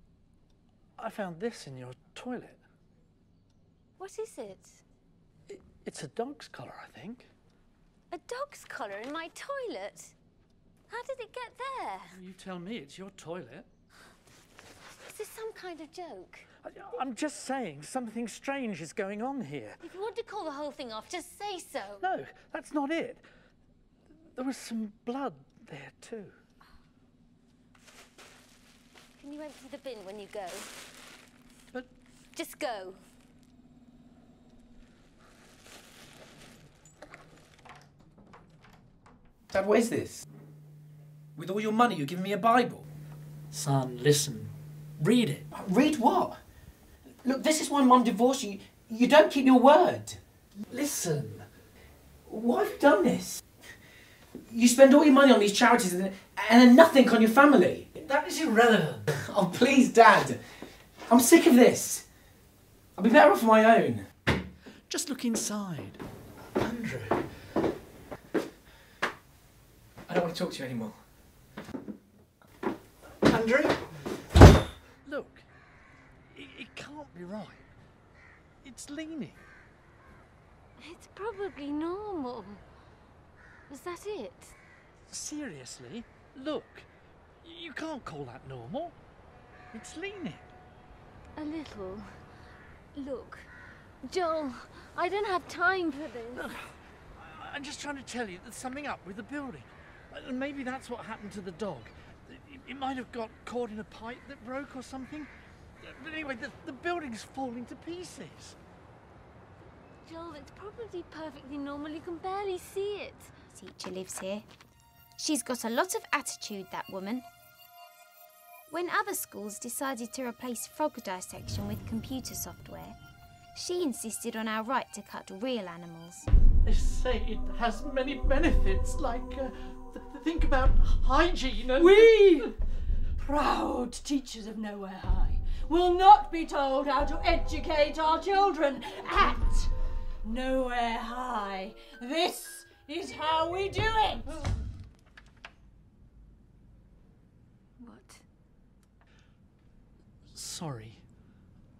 I found this in your toilet. What is it? It, it's a dog's collar, I think. A dog's collar in my toilet? How did it get there? You tell me, it's your toilet. Is this some kind of joke? I, I'm just saying, something strange is going on here. If you want to call the whole thing off, just say so. No, that's not it. There was some blood there, too. Can you empty the bin when you go? But Just go. Dad, what is this? With all your money, you're giving me a Bible. Son, listen. Read it. Uh, read what? Look, this is why Mum divorced you. You don't keep your word. Listen. Why have you done this? You spend all your money on these charities and, and then nothing on your family. That is irrelevant. Oh, please, Dad. I'm sick of this. I'll be better off on my own. Just look inside. Andrew. I don't want to talk to you anymore. Andrew? Look. It, it can't be right. It's leaning. It's probably normal. Is that it? Seriously? Look. You can't call that normal. It's leaning. A little. Look, Joel, I don't have time for this. Look, I- I'm just trying to tell you there's something up with the building. Uh, and maybe that's what happened to the dog. It, it might have got caught in a pipe that broke or something. Uh, but anyway, the, the building's falling to pieces. Joel, it's probably perfectly normal. You can barely see it. teacher lives here. She's got a lot of attitude, that woman. When other schools decided to replace frog dissection with computer software, she insisted on our right to cut real animals. They say it has many benefits, like uh, th- think about hygiene and. We, proud teachers of Nowhere High, will not be told how to educate our children at Nowhere High. This is how we do it. What? Sorry.